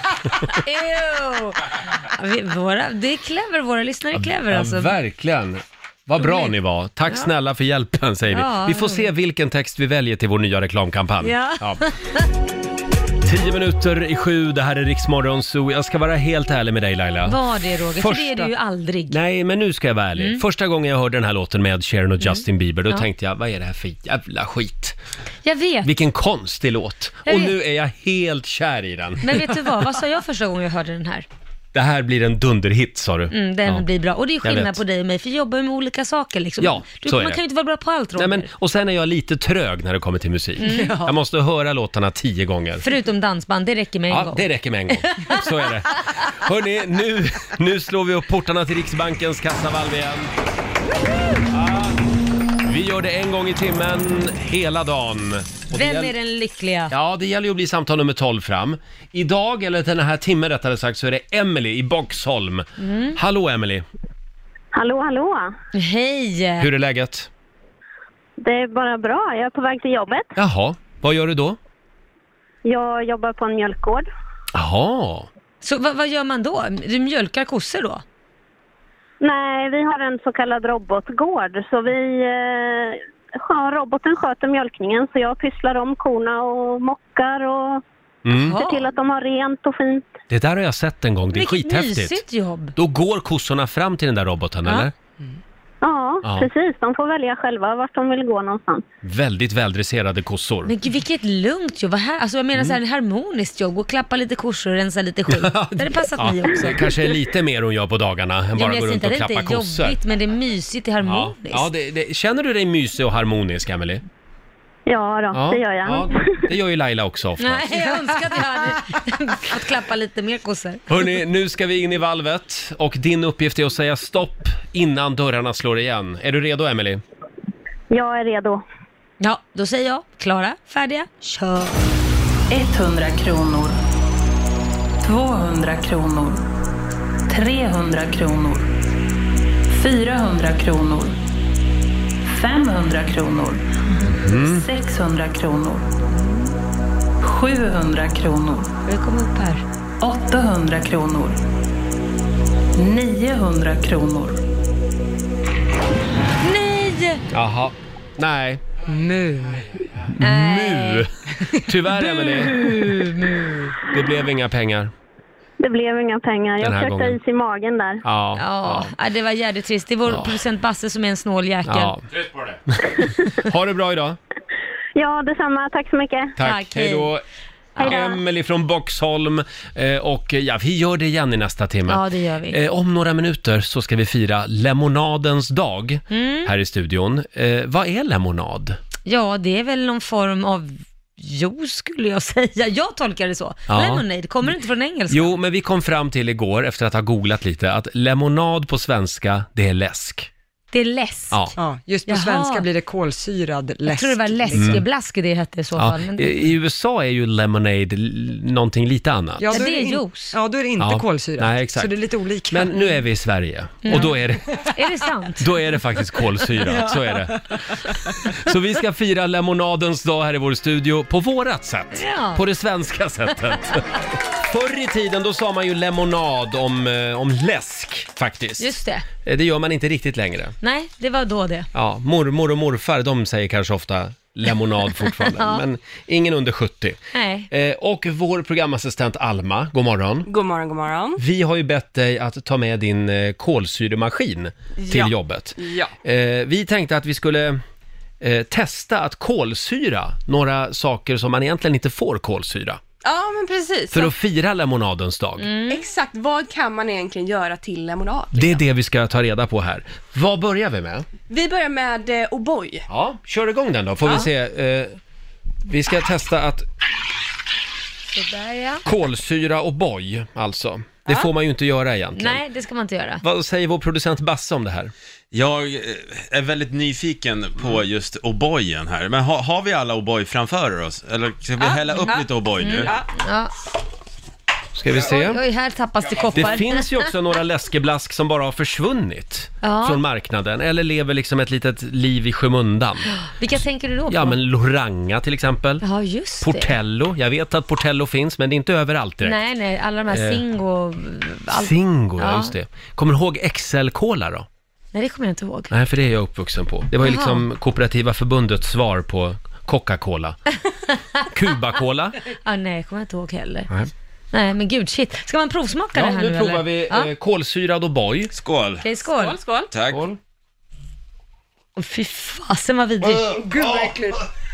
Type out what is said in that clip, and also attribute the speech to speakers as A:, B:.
A: Vi, våra, det är clever, våra lyssnare är clever
B: Ja,
A: alltså.
B: verkligen. Vad bra ni var. Tack snälla för hjälpen, säger vi.
A: Ja,
B: vi får se vilken text vi väljer till vår nya reklamkampanj.
A: Ja.
B: Tio minuter i sju, det här är Riksmorgon Zoo. Jag ska vara helt ärlig med dig Laila.
A: Var det Roger, för det är
B: Första-
A: du ju aldrig.
B: Nej, men nu ska jag vara ärlig.
A: Mm.
B: Första gången jag hörde den här låten med Ed Sheeran och Justin Bieber, då tänkte jag, vad är det här för jävla skit?
A: Jag vet,
B: Vilken konstig låt.
A: Jag
B: och
A: vet.
B: nu är jag helt kär i den.
A: men vet du vad? Vad sa jag första gången jag hörde den här?
B: Det här blir en dunderhit, sa du.
A: Mm, den
B: Ja.
A: blir bra. Och det är
B: vet.
A: skillnad på dig och mig, för vi jobbar ju med olika saker liksom.
B: Ja,
A: du,
B: så är
A: man
B: det.
A: kan ju inte vara bra på allt Roger. Mm.
B: Nej, men, och sen är jag lite trög när det kommer till musik. Jag måste höra låtarna tio gånger.
A: Förutom dansband, det räcker med en
B: Ja,
A: gång.
B: det räcker med en gång. Så är det. Hörni, nu, nu slår vi upp portarna till Riksbankens kassavalv igen. Ja, vi gör det en gång i timmen, hela dagen. Och det
A: Vem
B: gäll-
A: är den lyckliga?
B: Ja, det gäller ju att bli samtal nummer 12 fram. Idag, eller den här timmen rättare sagt, så är det Emily i Boxholm.
A: Mm.
B: Hallå Emily,
C: Hallå, hallå!
A: Hej!
B: hur är läget?
C: Det är bara bra. Jag är på väg till jobbet.
B: Jaha, vad gör du då?
C: Jag jobbar på en mjölkgård.
B: Jaha,
A: Så vad, vad gör man då? Du mjölkar kossor då?
C: Nej, vi har en så kallad robotgård. Så vi, eh, skö- roboten sköter mjölkningen så jag pysslar om korna och mockar och
B: Mm.
C: ser till att de har rent och fint.
B: det där har jag sett en gång, det är
A: Vilket
B: skithäftigt.
A: mysigt jobb.
B: Då går kossorna fram till den där roboten,
A: Ja.
B: eller?
C: Ja, Ja,
B: Ja.
C: precis. De får välja själva vart de vill gå någonstans.
B: Väldigt väldresserade kossor.
A: Men gud, vilket lugnt jobb. Vad här, alltså jag menar så här,
B: Mm.
A: ett harmoniskt jobb. Gå och klappa lite korsor och rensa lite skit. Det hade passat mig också.
B: det kanske är lite mer hon gör på dagarna än
A: Jag
B: bara gå
A: menar
B: runt
A: inte
B: och
A: det inte
B: klappa
A: är
B: kossor.
A: jobbigt, men det är mysigt, det är
B: Ja,
A: harmoniskt.
B: ja det, det, känner du dig mysig och harmonisk, Emily?
C: Ja, då, det gör jag.
B: Ja, det gör ju Laila också ofta.
A: Nej, jag önskar att jag hade fått klappa lite mer kossor.
B: Hörni, nu ska vi in i valvet och din uppgift är att säga stopp innan dörrarna slår igen. Är du redo, Emily?
C: Jag är redo.
A: Ja, då säger jag klara, färdiga, kör.
D: 100 kronor. 200 kronor. 300 kronor. 400 kronor. 500 kronor.
B: Mm.
D: 600 kronor. 700 kronor.
A: Vi kommer upp här.
D: 800 kronor. 900 kronor.
A: Nej!
B: Jaha. Nej.
E: Nu.
B: Mu. Tyvärr, Emily. Det blev inga pengar.
C: Det blev inga pengar.
B: Den
C: Jag
B: här
C: försökte ha
B: gången.
C: is i magen där.
B: Ja.
A: Ja, ja, det var jävligt trist. Det är vår producent Basse som är en snål jäkel.
B: ja. Ha det bra idag.
C: Ja, detsamma. Tack så mycket.
B: Tack.
A: Tack,
B: hej då.
C: Hej då.
B: Emily från Boxholm. Eh, Och eh, ja, vi gör det igen i nästa timme.
A: Ja, det gör vi.
B: Eh, Om några minuter så ska vi fira lemonadens dag här i studion. Eh, Vad är lemonad?
A: Ja, det är väl någon form av juice skulle jag säga. Jag tolkar det så.
B: Ja.
A: Lemonade, kommer det inte från engelska?
B: Jo, men vi kom fram till igår, efter att ha googlat lite, att lemonad på svenska, det är läsk.
A: Det är läsk.
B: Ja.
E: Ja, just på
A: Jaha.
E: svenska blir det kolsyrad läsk.
A: Jag tror det var läskeblask det hette i så
B: Mm. Ja,
A: fall. Men
B: i- I USA är ju lemonade l- någonting lite annat.
E: Ja,
A: Ja,
E: då
A: det är
E: in-
A: juice.
E: Ja, då är det inte
B: Ja.
E: kolsyrat.
B: Nej, exakt.
E: Så det är lite olika.
B: Men nu är vi i Sverige och då är det,
A: är det sant?
B: då är det faktiskt kolsyra, så är det. Så vi ska fira lemonadens dag här i vår studio på vårat sätt,
A: Ja.
B: på det svenska sättet. Förr i tiden då sa man ju lemonad om, eh, om läsk faktiskt.
A: Just det.
B: Eh, Det gör man inte riktigt längre.
A: Nej, det var då det.
B: Ja, mormor och morfar, de säger kanske ofta lemonad fortfarande, men ingen under 70.
A: Nej.
B: Eh, och vår programassistent Alma, god morgon.
F: God morgon, god morgon.
B: Vi har ju bett dig att ta med din eh, kolsyremaskin till
F: Ja.
B: jobbet.
F: Ja.
B: Eh, vi tänkte att vi skulle eh, testa att kolsyra några saker som man egentligen inte får kolsyra.
F: Ja, men precis. Mm.
B: För
F: Så,
B: att fira lemonadens dag.
F: Exakt, vad kan man egentligen göra till lemonad?
B: Det är det vi ska ta reda på här. Vad börjar vi med?
F: Vi börjar med eh, O'boy.
B: Ja, kör igång den då, får vi se. Eh, vi ska testa att
A: Sådär ja.
B: kolsyra och boj, alltså. Det får man ju inte göra egentligen.
A: Nej, det ska man inte göra.
B: Vad säger vår producent Basse om det här?
G: Jag eh, är väldigt nyfiken på
A: Mm.
G: just O'boyen här. Men har, har vi alla O'boy framför oss? Eller ska vi hälla upp lite O'boy nu?
A: Ah, Mm, Ja.
B: Ska vi se.
A: Oj, här tappas det
B: Det
A: koppar.
B: finns ju också några läskeblask som bara har försvunnit
A: Ja.
B: från marknaden, eller lever liksom ett litet liv i skymundan.
A: Vilka tänker du då på?
B: Ja, men Loranga till exempel.
A: Ja, just det.
B: Portello. Jag vet att Portello finns, men det är inte överallt direkt. Eh.
A: Nej, nej, alla de här Zingo... Allt.
B: Zingo, ja
A: Ja.
B: just det. Kommer du ihåg XL-Cola då?
A: Nej, det kommer jag inte ihåg.
B: Nej, för det är jag uppvuxen på. Det var ju
A: Jaha.
B: liksom Kooperativa Förbundets svar på Coca-Cola. Cuba-Cola.
A: Ah, nej, kommer jag inte ihåg heller.
B: Nej.
A: Nej. men gud, shit. Ska man provsmaka det
B: Ja,
A: här
B: nu provar
A: eller?
B: vi
A: Ja.
B: eh, kolsyrad O'boy.
G: Skål!
A: Okej, skål.
F: Skål, skål.
G: Tack.
A: Åh, Fy fasen vad vidrigt.
E: Gud vad äckligt.